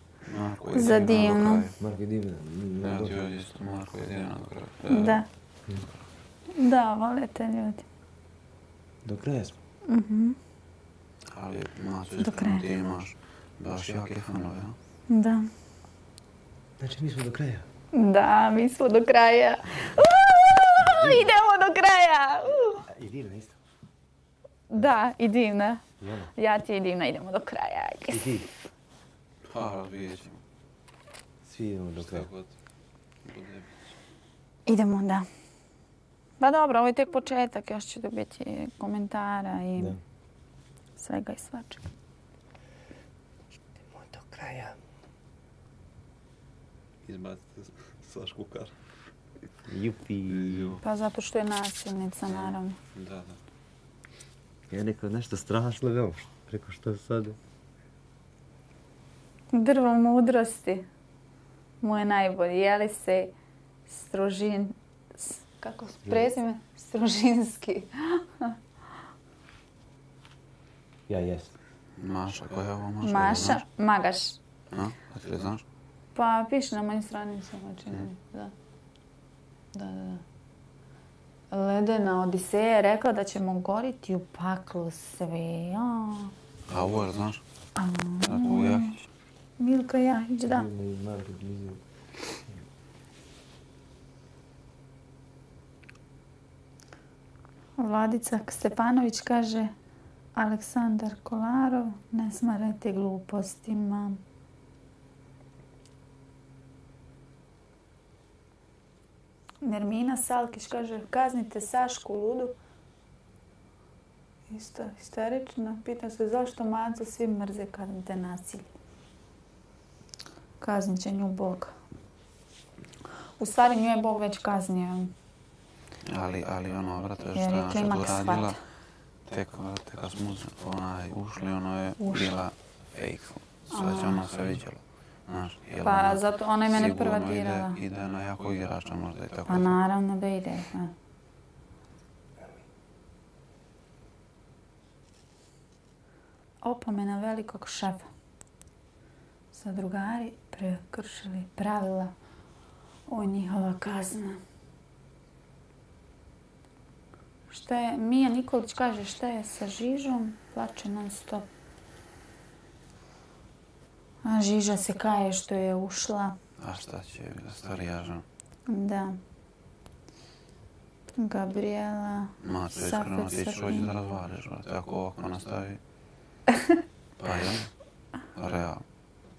Marko je Za kraja. Marko je divna. Mm, Ja ti ovdje isto, Marko je do kraja. Da. Da, volite ljudi. Do kraja smo. Mhm. Ali, Maco, Do kraja. iskreno ti imaš baš jake fanove, ja? Da. Znači, mi smo do kraja. Da, mi smo do kraja. Uuu, idemo do kraja. I divna isto. Da, i divna. Ja ti i divna idemo do kraja. I ti. Pa, vidjet ćemo. Svi idemo do kraja. Idemo, da. Pa dobro, ovo je tek početak, još će dobiti komentara i Da. Svega i svačega. Idemo do kraja. Izbacite sa škukar. Jupi. Pa zato što je nasilnica, naravno. Da, da. Ja rekao nešto strašno, evo. Preko što sad? Drvo mudrosti. Moje najbolje. Jeli se Stružin... s- Kako prezime? Stružinski. Ja jest. Maša, koja je ovo Maša? Maša Magaš. A? A ti li znaš? Pa piše na mojim stranicama, čini mi se, da. Da, da, da. Ledena Odiseja je rekla da ćemo goriti u paklu sve. A, A ovo je, znaš? Tako u Jahić. Milka Jahić, da. Vladica Stepanović kaže Aleksandar Kolarov, ne smarate glupostima. Nermina Salkić kaže kaznite Sašku ludu. Isto, isterično. Pitam se zašto maca svi mrze kad te nasilje. Kaznit će nju Bog. U stvari nju je Bog već kaznio. Ali, ali ono, Jer što je je naša klimaks tu tek, brate, kad smo onaj, ušli, ono je Ušli. bila fake. Sve će ono sve vidjelo. Znaš, Pa ono, zato ona je mene prva sigurno ide- dirala. Ide na jako igrača možda i tako. Pa naravno da ide. Da. Opomena velikog šefa. Zadrugari prekršili pravila o njihova kazna. Šta je, Mija Nikolić kaže šta je sa Žižom, plače non stop. A Žiža se kaje što je ušla. A šta će, starija žena. Da. Gabriela. Safet iskreno, ti ćeš hoći da razvališ, brate, ako ovako nastavi. Pa je, realno.